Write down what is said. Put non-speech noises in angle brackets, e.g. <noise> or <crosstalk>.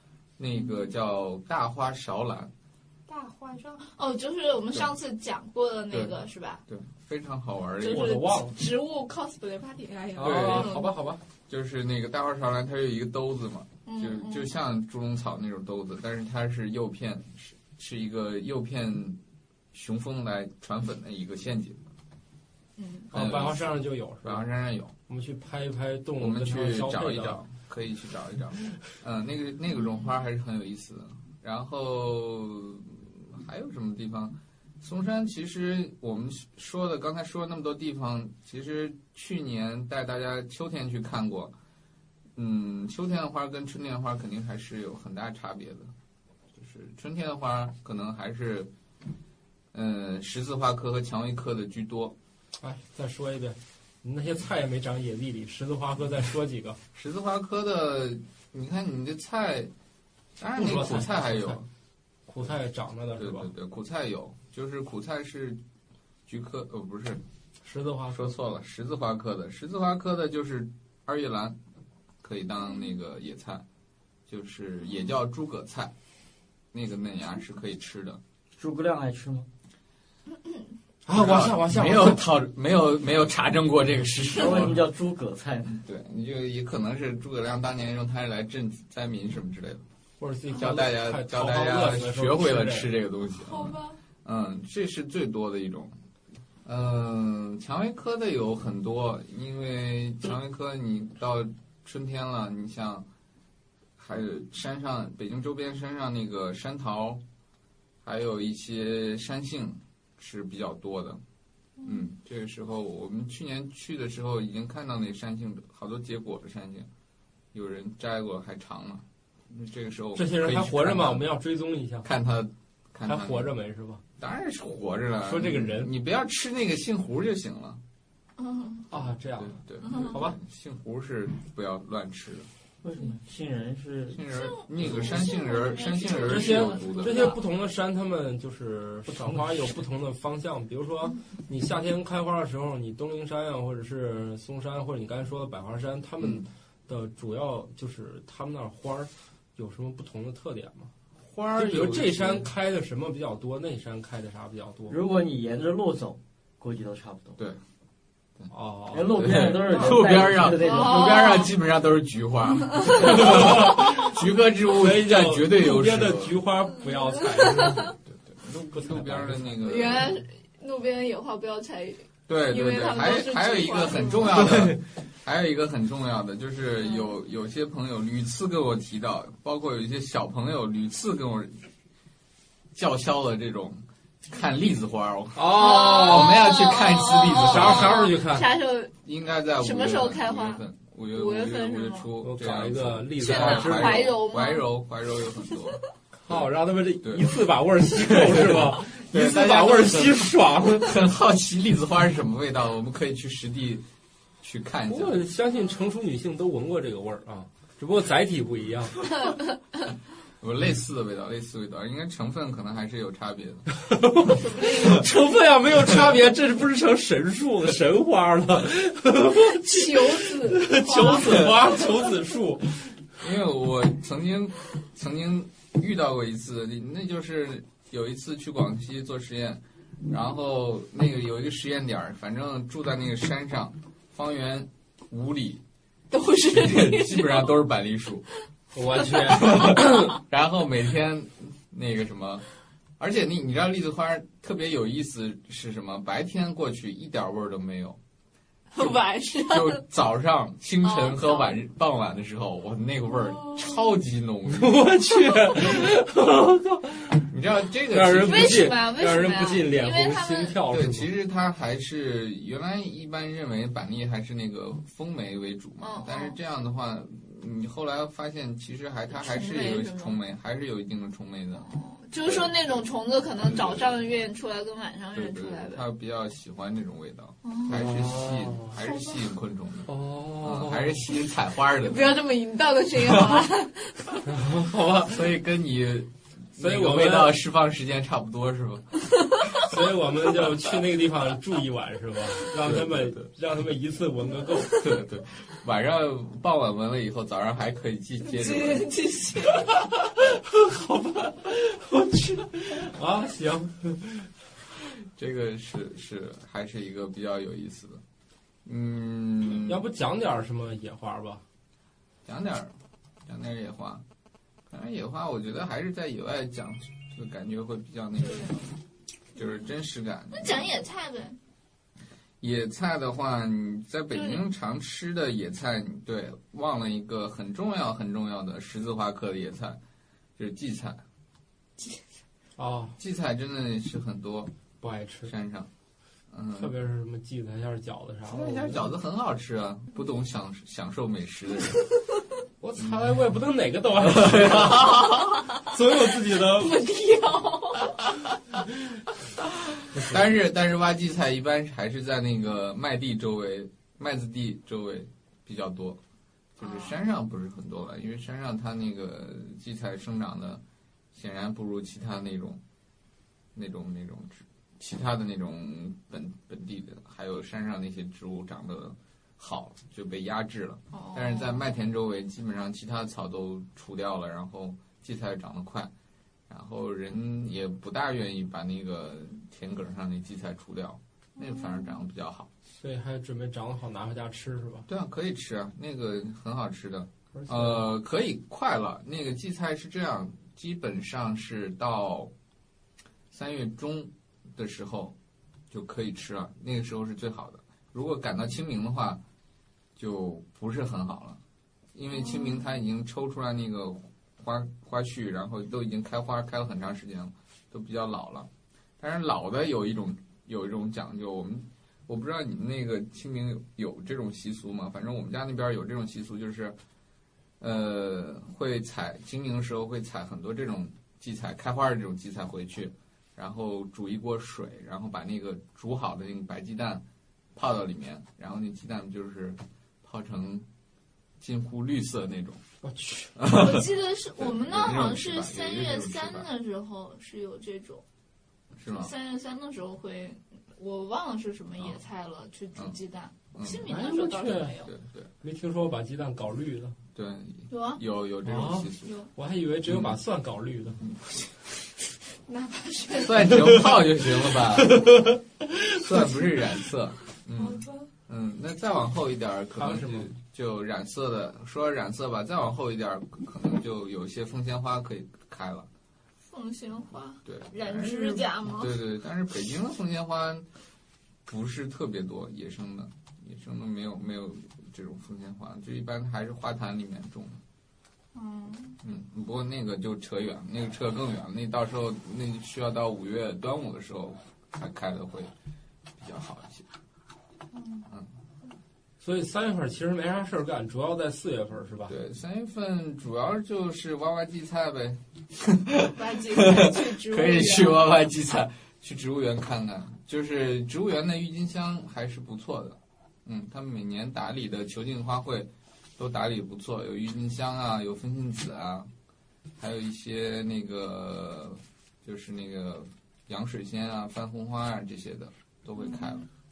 那嗯个叫大花芍兰，大花妆哦，就是我们上次讲过的那个是吧？对非常好玩的就一个。我都忘了是植物 cosplay party，哎呀，对啊，好吧，好吧，就是那个大花朝兰，它有一个兜子嘛，嗯就嗯就像猪笼草那种兜子，但是它是诱骗，是是一个诱骗雄蜂来传粉的一个陷阱。嗯，啊，百花山上就有是百花吧？山上有，我们去拍一拍动物，我们跟去它们消找费一的找，可以去找一找。嗯，那个那个绒花还是很有意思的。然后还有什么地方？嵩山其实我们说的刚才说了那么多地方，其实去年带大家秋天去看过。嗯，秋天的花跟春天的花肯定还是有很大差别的。就是春天的花可能还是，嗯，十字花科和蔷薇科的居多。哎，再说一遍，你那些菜也没长野地里，十字花科再说几个，十字花科的，你看你这菜，当然不说那苦菜还不有说，苦菜长着的对是吧对？对，苦菜有，就是苦菜是菊科，呃，不是，十字花说错了，十字花科的，十字花科的就是二月兰，可以当那个野菜，就是也叫诸葛菜，那个嫩芽是可以吃的。诸葛亮爱吃吗？啊，往下往下，没往有下讨，没有没有查证过这个事 <laughs> 实。为什么叫诸葛菜呢？对，你就也可能是诸葛亮当年用它来赈灾民什么之类的。或者自己教大家看教大家学会了吃。这个东西。好吧，嗯，这是最多的一种。嗯，蔷薇科的有很多，因为蔷薇科你到春天了，你像还有山上北京周边山上那个山桃，还有一些山杏是比较多的。嗯，这个时候我们去年去的时候已经看到那山杏好多结果的山杏，有人摘过还尝了。那这个时候我这们些人可以还去活着看吗？看我们要追踪一下，看他，看还他活着，没是吧？当然是活着了。说这个人你不要吃那个杏核就行了。嗯，啊，这样对对，嗯好吧，杏核是不要乱吃的。为什么？杏仁是杏仁儿，那个山杏仁儿，山杏仁这儿是些有毒这的。嗯些不同的山，他们就是赏花有不同的方向。比如说，你夏天开花的时候，你东陵山啊，或者是嵩山，或者你刚才说的百花山，他们嗯的主要就是他们那儿花儿有什么不同的特点吗？花儿就比如有这山开的什么比较多，那山开的啥比较多？如果你沿着路走，估计都差不多。哦因为，路边上都是人路边上带着的那种，哦路边上基本上都是菊 <laughs> 花， <laughs> 菊科植物所以占叫绝对路优势边。的菊花不要采，是吧路路边儿的那个，原来路边的野花不要采，对因对为对，他们还都是还有菊一花个很是重吗 <laughs> 要的，还有一个很重要的，就是嗯有有些朋友屡次跟我提到，包括有一些小朋友屡次跟我叫嚣了这种看栗子花哦，哦我们要去看一次栗子啥花，啥时候去看？哦啥时候应该在什么时候开花五月份，五五月月份五是月吗初我这搞样一子个栗子啊花天哪之哪旅怀，柔吗怀柔，怀柔有很 <laughs> 多。好哦让他们这对一次把味儿吸够是吧？对一次把味儿吸爽。很好奇栗子花是什么味道，我们可以去实地去 <laughs> 看不一下。过相信成熟女性都闻过这个味儿啊，只不过载体不一 <laughs> 样。有类似的味道，类似味道，应该成分可能还是有差别的。成分啊要没有差别，这不是成神树了、神花了？ <laughs> 求子求子花、求子树，因为我曾经曾经遇到过一次，那就是有一次去广西做实验，然后那个有一个实验点儿，反正住在那个山上，方圆五里都是基本上都是板栗树，我去，然后每天那个什么。而且你你知道栗子花特别有意思是什么？白天过去一点味儿都没有， <laughs> 晚上就早上、清晨和哦晚傍晚的时候，我那个味儿超级浓郁。 <laughs> 我 <laughs> 去，你知道这个让人其不实为什禁，么啊为什么让呀人不禁脸因红为他心们跳，对，是其吗？实它还是原来一般认为板栗还是那个风梅为主嘛，嗯但是这样的话，你后来发现其实还它还是有虫媒，还是有一定的虫媒的。哦就是说那种虫子可能早上认出来跟晚上对认对出来对，呗。它比较喜欢这种味道，哦还是吸引还是吸引昆虫的，哦嗯，还是吸引采花的。不要这么淫荡的声音好 <laughs> 吧？好吧，所以跟你 <laughs> 所以那个我们味 <laughs> 道释放时间差不多是吧？ <laughs> 所以我们就去那个地方住一晚， <laughs> 是吧？让他们对对对让他们一次闻个够。对对，晚上傍晚闻了以后，早上还可以继接着闻。继续，我去，啊，行，这个是是还是一个比较有意思的。嗯，要不讲点什么野花吧？讲点儿，讲点儿野花。当然，野花我觉得还是在野外讲，就感觉会比较那个，就是真实感。那讲野菜呗。野菜的话，你在北京常吃的野菜，你对，忘了一个很重要很重要的十字花科的野菜，就是荠菜。哦，荠菜真的是很多，不爱吃山上。嗯，特别是什么荠菜馅饺子啥的。荠菜馅饺子很好吃啊，不懂享享受美食的人。我操，我也不能哪个都爱吃啊， <laughs> 总有自己的不挑。但是但是挖荠菜一般还是在那个麦地周围、麦子地周围比较多，就是山上不是很多了，因为山上它那个荠菜生长的显然不如其他那种、那种、那种植其他的那种本本地的，还有山上那些植物长得好就被压制了。哦但是在麦田周围，基本上其他草都除掉了，然后荠菜长得快。然后人也不大愿意把那个田埂上那荠菜除掉，那反而长得比较好。所以还准备长得好拿回家吃是吧？对啊，可以吃啊，那个很好吃的。呃，可以快了。那个荠菜是这样，基本上是到三月中的时候就可以吃了，那个时候是最好的。如果赶到清明的话，就不是很好了，因为清明它已经抽出来那个。花花絮，然后都已经开花开了很长时间了，都比较老了。但是老的有一种有一种讲究，我们我不知道你们那个清明有有这种习俗吗？反正我们家那边有这种习俗，就是呃会采清明的时候会采很多这种荠菜开花的这种荠菜回去，然后煮一锅水，然后把那个煮好的那个白鸡蛋泡到里面，然后那鸡蛋就是泡成近乎绿色那种。我去，我记得是我们那好像是三月三的时候是有这种，是吗？啊三月三的时候会，我忘了是什么野菜了，去嗯煮鸡蛋。 <laughs> 清明的时候倒是没有，对对，没听说把鸡蛋搞绿的。对，有啊，有有这种习俗，我还以为只有把蒜搞绿的，哪怕是蒜只用泡就行了吧？蒜不是染色，嗯嗯，那再往后一点可能还有什么？就染色的，说染色吧，再往后一点，可能就有些凤仙花可以开了。凤仙花，对，染指甲吗？对对，但是北京的凤仙花不是特别多，野生的，野生的没有没有这种凤仙花，就一般还是花坛里面种的。嗯嗯，不过那个就扯远，那个扯更远，那到时候那需要到五月端午的时候才开的会比较好一些。嗯。所以三月份其实没啥事儿干，主要在四月份是吧？对，三月份主要就是挖挖荠菜呗，挖荠菜去植物园，可以去挖挖荠菜，去植物园看看。就是植物园的郁金香还是不错的，嗯，他们每年打理的球茎花卉都打理不错，有郁金香啊，有风信子啊，还有一些那个就是那个洋水仙啊、番红花啊这些的都会开了。